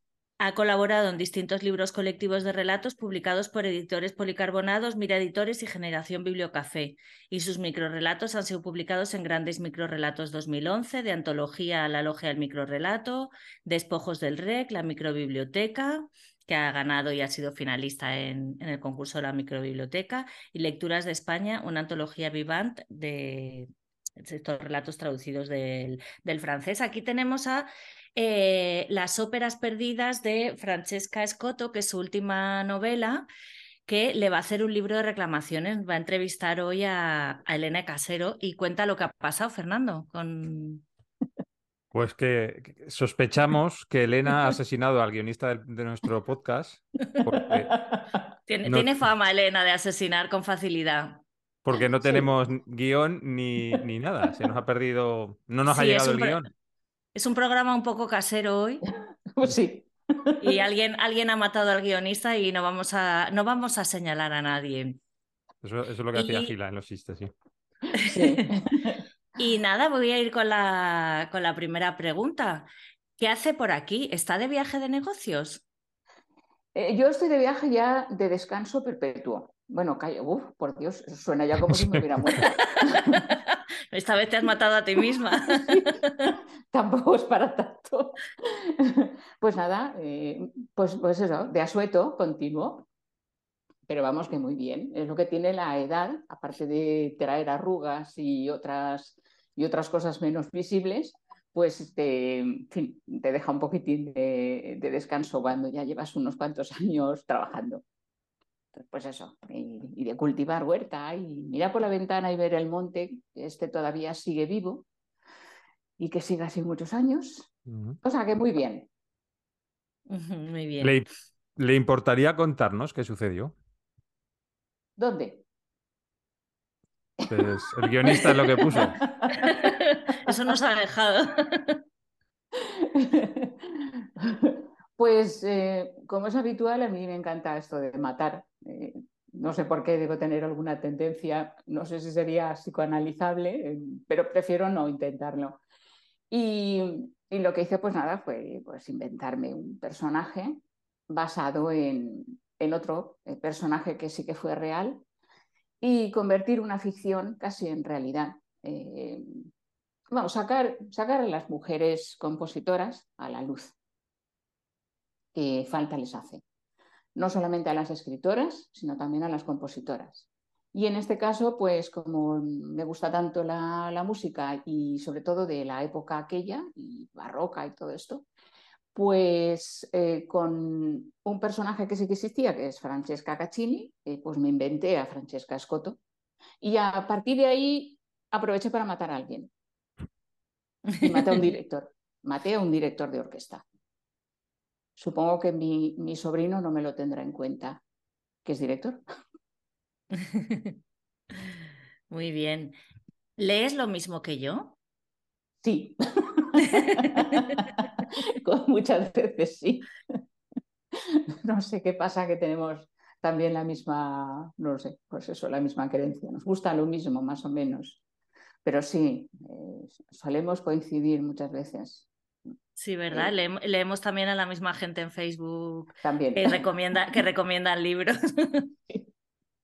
Ha colaborado en distintos libros colectivos de relatos publicados por editores policarbonados, Mira Editores y Generación Bibliocafé, y sus microrelatos han sido publicados en Grandes Microrelatos 2011, de Antología a la Logia del Microrelato, Despojos del REC, la Microbiblioteca, que ha ganado y ha sido finalista en, el concurso de la Microbiblioteca, y Lecturas de España, una antología vivant de estos relatos traducidos del, del francés. Aquí tenemos a eh, Las óperas perdidas de Francesca Scotto, que es su última novela, que le va a hacer un libro de reclamaciones. Va a entrevistar hoy a, Elena Casero y cuenta lo que ha pasado, Fernando, con... Pues que, sospechamos que Elena ha asesinado al guionista de, nuestro podcast. Tiene, fama Elena de asesinar con facilidad. Porque no tenemos guion ni, ni, nada. Se nos ha perdido. No nos ha llegado el guion Es un programa un poco casero hoy. Pues sí. Y alguien, alguien ha matado al guionista y no vamos a, no vamos a señalar a nadie. Eso, eso es lo que hacía Gila en los chistes, sí. sí. y nada, voy a ir con la, con la primera pregunta. ¿Qué hace por aquí? ¿Está de viaje de negocios? Eh, yo estoy de viaje ya de descanso perpetuo. Bueno, calla, uf, por Dios, suena ya como si me hubiera muerto. Esta vez te has matado a ti misma. Sí, tampoco es para tanto. Pues nada, eh, pues, pues eso, de asueto continuo. Pero vamos que muy bien. Es lo que tiene la edad, aparte de traer arrugas y otras, y otras cosas menos visibles, pues te, en fin, te deja un poquitín de, de, descanso cuando ya llevas unos cuantos años trabajando. Pues eso, y, y, de cultivar huerta y mirar por la ventana y ver el monte, que este todavía sigue vivo y que siga así muchos años. Uh -huh. O sea que muy bien. Muy bien. ¿Le, ¿Le importaría contarnos qué sucedió? ¿Dónde? Pues el guionista es lo que puso. Eso nos ha dejado. Pues eh, como es habitual, a mí me encanta esto de matar. Eh, no sé por qué debo tener alguna tendencia, no sé si sería psicoanalizable, eh, pero prefiero no intentarlo. Y, lo que hice, pues nada, fue pues, inventarme un personaje basado en, en otro personaje que sí que fue real y convertir una ficción casi en realidad. Vamos, sacar, sacar a las mujeres compositoras a la luz, que falta les hace. No solamente a las escritoras, sino también a las compositoras. Y en este caso, pues como me gusta tanto la, la música y sobre todo de la época aquella, y barroca y todo esto, pues eh, con un personaje que sí que existía, que es Francesca Caccini, eh, pues me inventé a Francesca Scotto y a partir de ahí aproveché para matar a alguien. Y maté a un director, maté a un director de orquesta. Supongo que mi, mi sobrino no me lo tendrá en cuenta, que es director. Muy bien. ¿Lees lo mismo que yo? Sí. Muchas veces sí. No sé qué pasa que tenemos también la misma, no lo sé, pues eso, la misma creencia. Nos gusta lo mismo, más o menos. Pero sí, eh, solemos coincidir muchas veces. Sí, ¿verdad? Eh, Le leemos también a la misma gente en Facebook también. que recomienda, que recomiendan libros.